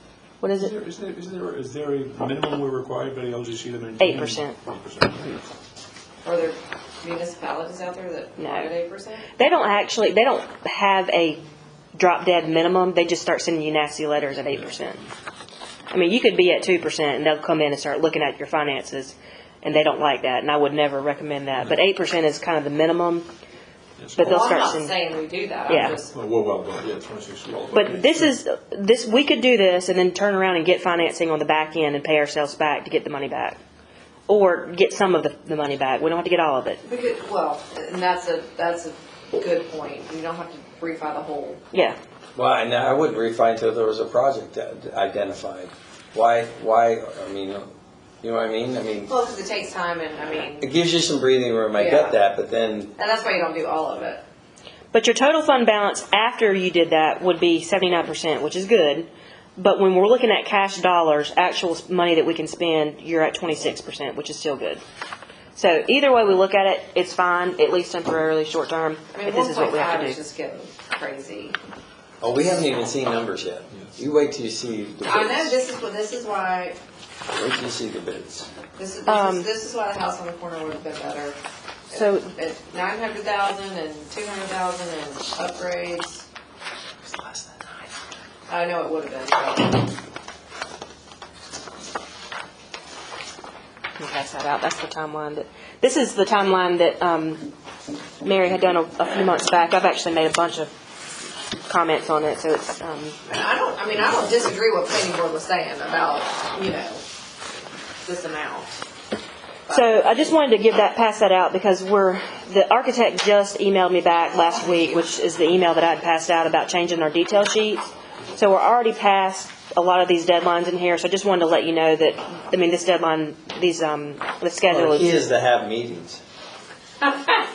what is Is it? there, is there, is there, is there a minimum we're required by the LGC to maintain? 8%. Eight percent. Are there municipalities out there that No. are at eight percent? They don't actually, they don't have a drop dead minimum, they just start sending you nasty letters at eight percent. I mean, you could be at two percent and they'll come in and start looking at your finances, and they don't like that, and I would never recommend that, but eight percent is kind of the minimum. But they'll Well, I'm start not seeing, saying we do that, Yeah. I'm just, Well, well, well, done. yeah, twenty-six. well, okay. but this is, this, we could do this and then turn around and get financing on the back end and pay ourselves back to get the money back. Or get some of the, the money back, we don't have to get all of it, we could, well, and that's a, that's a good point, you don't have to refi the whole. yeah. Well, and I wouldn't refi until there was a project identified. Why, why, I mean, you know what I mean? I mean, Well, because it takes time and, I mean, it and gives you some breathing room, I Yeah. get that, but then, that's why you don't do all of it. But your total fund balance after you did that would be seventy-nine percent, which is good. But when we're looking at cash dollars, actual s- money that we can spend, you're at twenty-six percent, which is still good. So either way we look at it, it's fine, at least temporarily, short term, I mean, if this one is what point we have five to is do. just getting crazy. oh, we haven't even seen numbers yet. You wait till you see the bids. I know, this is, what- this is why, Wait till you see the bids. this is, this Um, is, this is why the house on the corner would have been better. So- At nine hundred thousand and two hundred thousand and upgrades, I know it would have been, but Can pass that out, that's the timeline that, this is the timeline that, um, Mary had done a, a few months back. I've actually made a bunch of comments on it, so it's, um, I don't, I mean, I don't disagree with what planning board was saying about, you know, this amount. So I just wanted to give that, pass that out because we're, the architect just emailed me back last week, which is the email that I had passed out about changing our detail sheets. So we're already past a lot of these deadlines in here, so I just wanted to let you know that, I mean, this deadline, these, um, the schedule Well, The key is, is to have meetings.